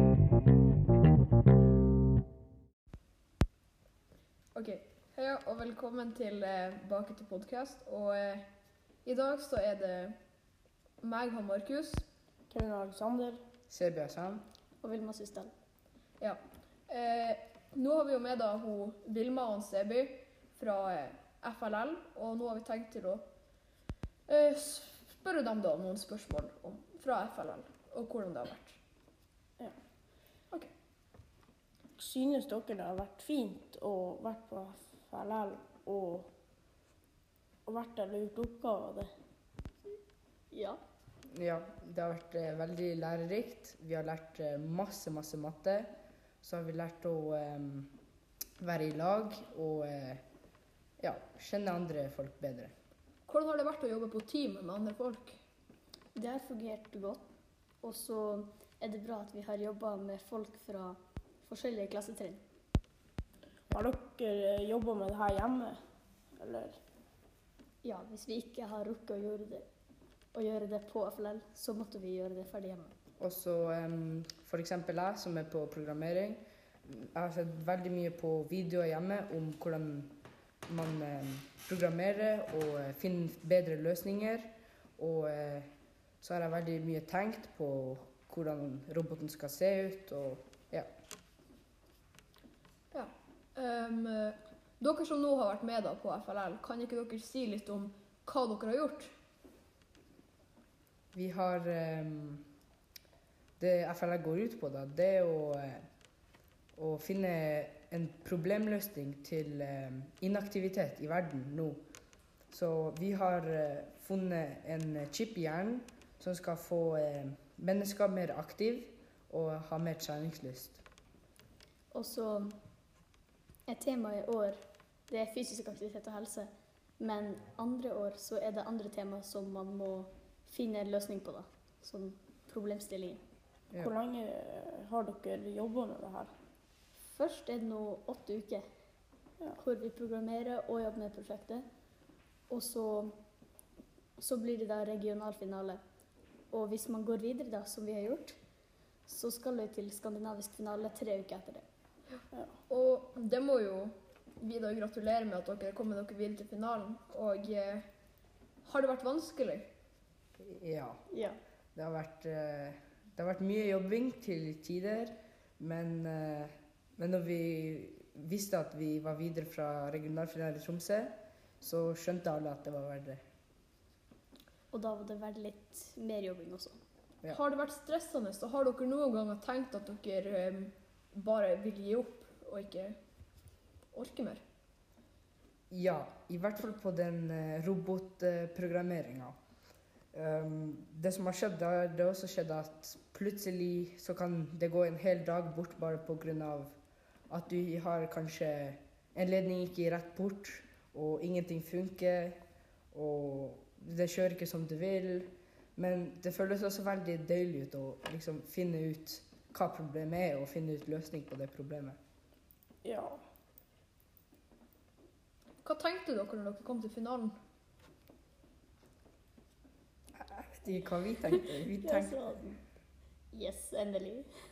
Heia og velkommen tilbake til podkast. Og eh, i dag så er det meg og Markus. Kevin Alexander. Sebia Sand. Og Vilma Sistel. Ja. Eh, nå har vi jo med da hun Vilma Anseby fra eh, FLL, og nå har vi tenkt til å eh, spørre dem da noen spørsmål om, fra FLL, og hvordan det har vært. Synes dere det har vært fint å vært på FLL og, og vært der og gjort oppgaver det? Ja. Ja, det har vært eh, veldig lærerikt. Vi har lært eh, masse, masse matte. Så har vi lært å eh, være i lag og eh, ja, kjenne andre folk bedre. Hvordan har det vært å jobbe på team med andre folk? Det har fungert godt. Og så er det bra at vi har jobba med folk fra forskjellige klassetrinn. Har dere jobba med det her hjemme? Eller? Ja, hvis vi ikke har rukket å gjøre det, å gjøre det på FLL, så måtte vi gjøre det ferdig hjemme. Og så um, f.eks. jeg som er på programmering. Jeg har sett veldig mye på videoer hjemme om hvordan man um, programmerer og uh, finner bedre løsninger. Og uh, så har jeg veldig mye tenkt på hvordan roboten skal se ut. og ja. Um, dere som nå har vært med da på FLL, kan ikke dere si litt om hva dere har gjort? Vi har um, Det FLL går ut på, da, det er å, å finne en problemløsning til um, inaktivitet i verden nå. Så vi har uh, funnet en chip i hjernen som skal få uh, mennesker mer aktive og ha mer treningslyst. Og så temaet i år det er fysisk aktivitet og helse. Men andre år så er det andre tema som man må finne en løsning på, da. Som problemstillinger. Ja. Hvor lenge har dere jobba med det her? Først er det nå åtte uker Ja. hvor vi programmerer og jobber med prosjektet. Og så, så blir det da regional finale. Og hvis man går videre, da, som vi har gjort, så skal vi til skandinavisk finale tre uker etter det. Og det må jo vi da gratulere med at dere kommer dere videre til finalen. Og eh, har det vært vanskelig? Ja. Ja. Det har vært, eh, det har vært mye jobbing til tider, men, eh, men når vi visste at vi var videre fra regionalfinalen i Tromsø, så skjønte alle at det var verdt det. Og da var det vært litt mer jobbing også. Ja. Har det vært stressende? Så har dere noen ganger tenkt at dere eh, bare vil gi opp og ikke orke mer? Ja, i hvert fall på den uh, robotprogrammeringa. Um, det som har skjedd, det har også skjedd at plutselig så kan det gå en hel dag bort bare pga. at du har kanskje en ledning ikke i rett port, og ingenting funker, og det kjører ikke som du vil. Men det føles også veldig deilig ut å liksom finne ut hva problemet er, og finne ut løsning på det problemet. Ja. Hva tenkte dere når dere kom til finalen? Jeg vet ikke hva vi tenkte. Vi tenkte. Yes, endelig.